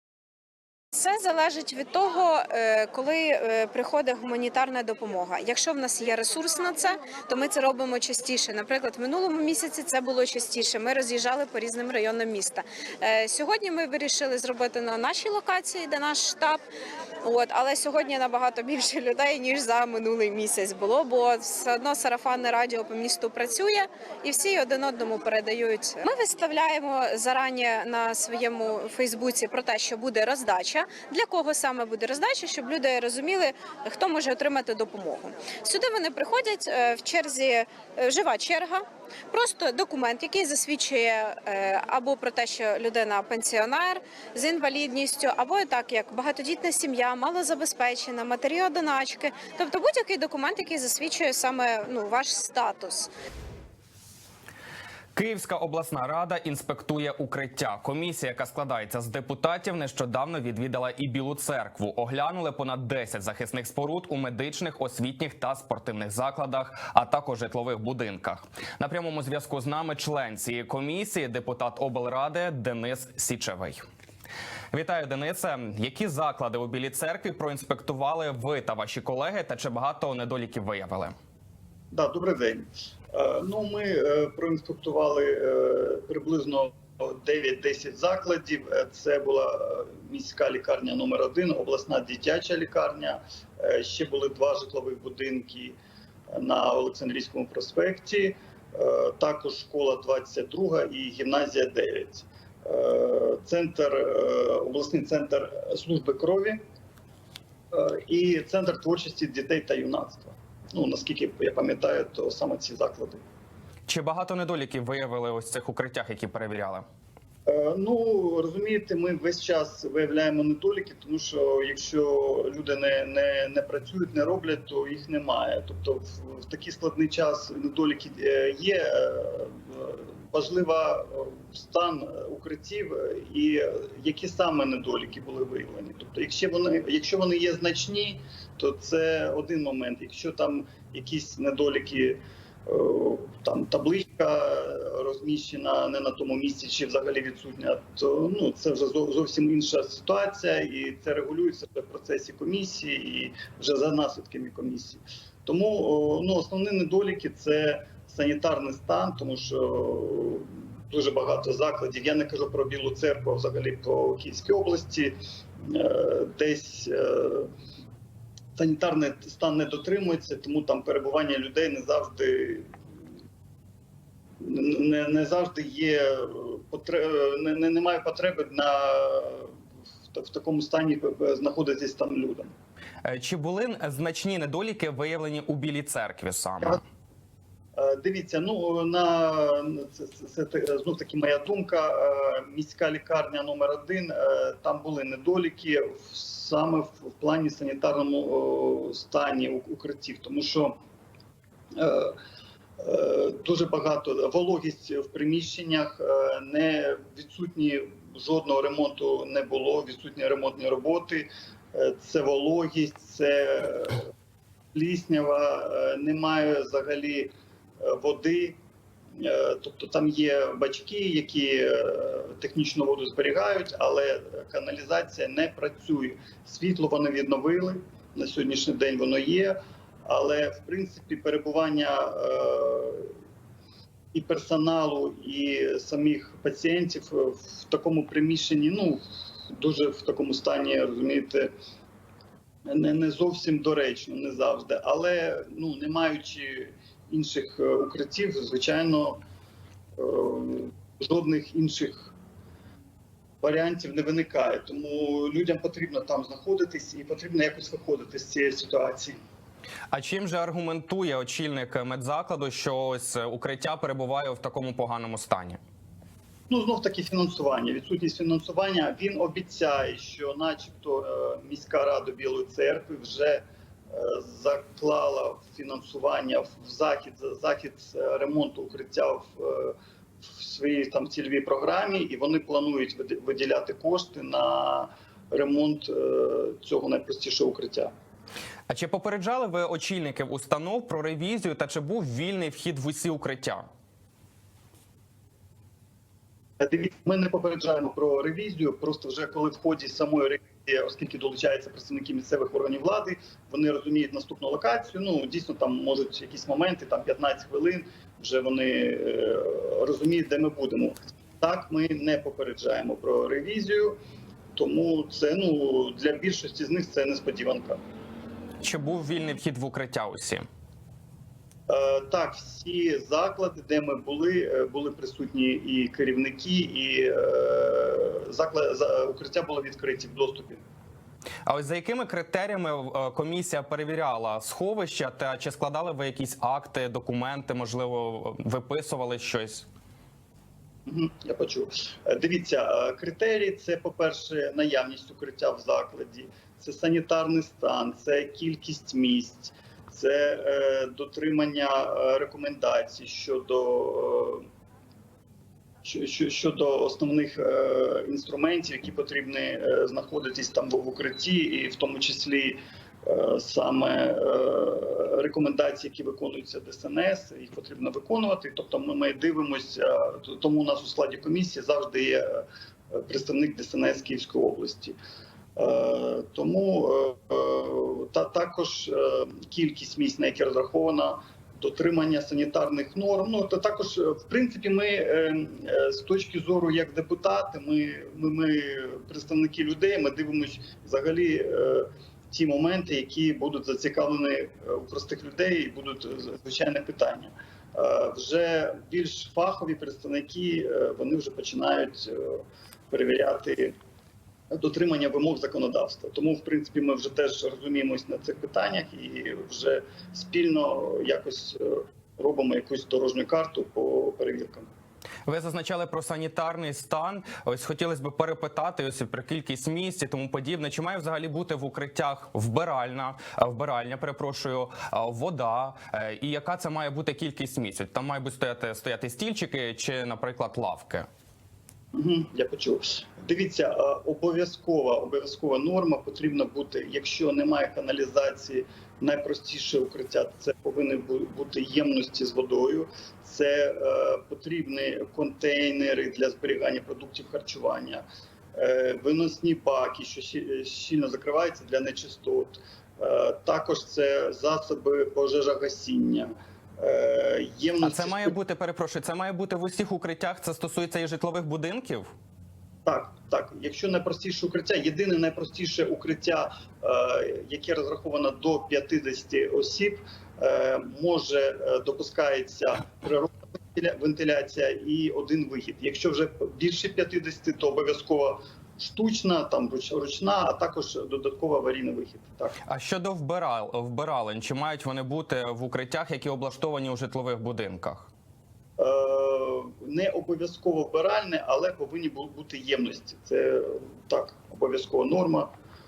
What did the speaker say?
Це залежить від того, е, коли е, приходить гуманітарна допомога. Якщо в нас є ресурс на це, то ми це робимо частіше. Наприклад, в минулому місяці це було частіше. Ми роз'їжджали по різним районам міста. Е, Сьогодні ми вирішили зробити на нашій локації, де наш штаб. От, але сьогодні набагато більше людей ніж за минулий місяць було, бо все одно сарафанне радіо по місту працює і всі один одному передають. Ми виставляємо зарані на своєму Фейсбуці про те, що буде роздача. Для кого саме буде роздача, щоб люди розуміли, хто може отримати допомогу. Сюди вони приходять е, в черзі е, жива черга. Просто документ, який засвідчує е, або про те, що людина пенсіонер з інвалідністю, або так як багатодітна сім'я, малозабезпечена, матері одиначки, тобто будь-який документ, який засвідчує саме ну ваш статус. Київська обласна рада інспектує укриття. Комісія, яка складається з депутатів, нещодавно відвідала і Білу церкву. Оглянули понад 10 захисних споруд у медичних, освітніх та спортивних закладах, а також житлових будинках. На прямому зв'язку з нами член цієї комісії, депутат облради Денис Січевий. Вітаю, Денисе. Які заклади у Білій церкві проінспектували ви та ваші колеги? Та чи багато недоліків виявили? Да, добрий день. Е, Ну, ми е, проінспектували е, приблизно 9-10 закладів. Це була міська лікарня номер 1 обласна дитяча лікарня. Ще були два житлових будинки на Олександрійському проспекті. Також школа 22 і гімназія 9. Е, Центр, обласний центр служби крові і центр творчості дітей та юнацтва. Ну наскільки я пам'ятаю, то саме ці заклади. Чи багато недоліків виявили ось цих укриттях, які перевіряли? Е, Ну розумієте, ми весь час виявляємо недоліки, тому що якщо люди не, не, не працюють, не роблять, то їх немає. Тобто, в, в такий складний час недоліки е, є. Е, Важлива е, стан укриттів е, і які саме недоліки були виявлені. Тобто, якщо вони, якщо вони є значні, то це один момент. Якщо там якісь недоліки. е, Там табличка розміщена не на тому місці, чи взагалі відсутня, то ну це вже зовсім інша ситуація, і це регулюється в процесі комісії і вже за наслідками комісії. Тому ну основні недоліки це санітарний стан, тому що дуже багато закладів. Я не кажу про Білу церкву, а взагалі по Київській області. е, Десь е, санітарний стан не дотримується, тому там перебування людей не завжди не, не завжди є не, не, немає потреби на в, в такому стані знаходитись там людям. Е, Чи були значні недоліки виявлені у Білій церкві саме? Е, Дивіться, ну на це, це, це знов таки моя думка. Е, Міська лікарня номер один. е, Там були недоліки саме в, плані санітарному стані укриттів, тому що дуже багато вологість в приміщеннях, не відсутні жодного ремонту не було, відсутні ремонтні роботи. Це вологість, це пліснява, немає взагалі води. Е, Тобто там є бачки, які е, технічну воду зберігають, але каналізація не працює. Світло вони відновили на сьогоднішній день воно є, але в принципі перебування е, і персоналу, і самих пацієнтів в такому приміщенні, ну дуже в такому стані, розумієте, не, не зовсім доречно, не завжди. Але ну не маючи інших е, укриттів, звичайно, е, жодних інших варіантів не виникає. Тому людям потрібно там знаходитись і потрібно якось виходити з цієї ситуації. А чим же аргументує очільник медзакладу, що ось укриття перебуває в такому поганому стані? Ну знов таки фінансування. Відсутність фінансування. Він обіцяє, що, начебто, е, міська рада Білої церкви вже е, заклала фінансування в захід захід е, ремонту укриття в, е, в своїй там цільовій програмі, і вони планують виділяти кошти на ремонт е, цього найпростішого укриття. А чи попереджали ви очільників установ про ревізію та чи був вільний вхід в усі укриття? Дивіться, ми не попереджаємо про ревізію. Просто вже коли в ході самої ревізії, оскільки долучаються представники місцевих органів влади, вони розуміють наступну локацію. Ну дійсно там можуть якісь моменти, там 15 хвилин. Вже вони е, розуміють, де ми будемо. Так, ми не попереджаємо про ревізію, тому це ну для більшості з них це несподіванка. Чи був вільний вхід в укриття усі? Е, Так, всі заклади, де ми були, е, були присутні і керівники, і е, заклад за укриття було відкриті в доступі. А ось за якими критеріями комісія перевіряла сховища та чи складали ви якісь акти, документи, можливо, виписували щось? Я почув. Дивіться, критерії це, по-перше, наявність укриття в закладі, це санітарний стан, це кількість місць, це е, дотримання е, рекомендацій щодо. е, що- що- Щодо основних е, інструментів, які потрібні е, знаходитись там в укритті, і в тому числі е, саме е, рекомендації, які виконуються ДСНС, їх потрібно виконувати. Тобто, ми, ми дивимося, т- тому у нас у складі комісії завжди є е, представник ДСНС Київської області. Е, Тому е, е, та також кількість місць, на які розрахована. Дотримання санітарних норм. Ну та також, в принципі, ми з точки зору як депутати, ми, ми, ми представники людей. Ми дивимося взагалі ті моменти, які будуть зацікавлені у простих людей, і будуть звичайне питання. Вже більш фахові представники вони вже починають перевіряти дотримання вимог законодавства. Тому, в принципі, ми вже теж розуміємось на цих питаннях і вже спільно якось е, робимо якусь дорожню карту по перевіркам. Ви зазначали про санітарний стан. Ось хотілося б перепитати ось про кількість місць і тому подібне. Чи має взагалі бути в укриттях вбиральна, е, вбиральня, перепрошую, е, вода? І яка це має бути кількість місць? Там мають бути стояти, стояти стільчики чи, наприклад, лавки? Я почув. Дивіться, е, обов'язкова обов'язкова норма потрібна бути, якщо немає каналізації, найпростіше укриття це повинні бути ємності з водою. Це е, потрібні контейнери для зберігання продуктів харчування, е, виносні баки, що щі- щільно закриваються для нечистот. Е, також це засоби пожежогасіння. Е, А це має бути, перепрошую, це має бути в усіх укриттях. Це стосується і житлових будинків. Так, так. Якщо найпростіше укриття, єдине найпростіше укриття, е, яке розраховано до 50 осіб, е, може допускається природна вентиляція і один вихід. Якщо вже більше 50, то обов'язково штучна, там ручна, а також додатково аварійний вихід. Так. А щодо вбирал, вбиралень, чи мають вони бути в укриттях, які облаштовані у житлових будинках? Е, Не обов'язково вбиральне, але повинні бу- бути ємності. Це так, обов'язкова норма.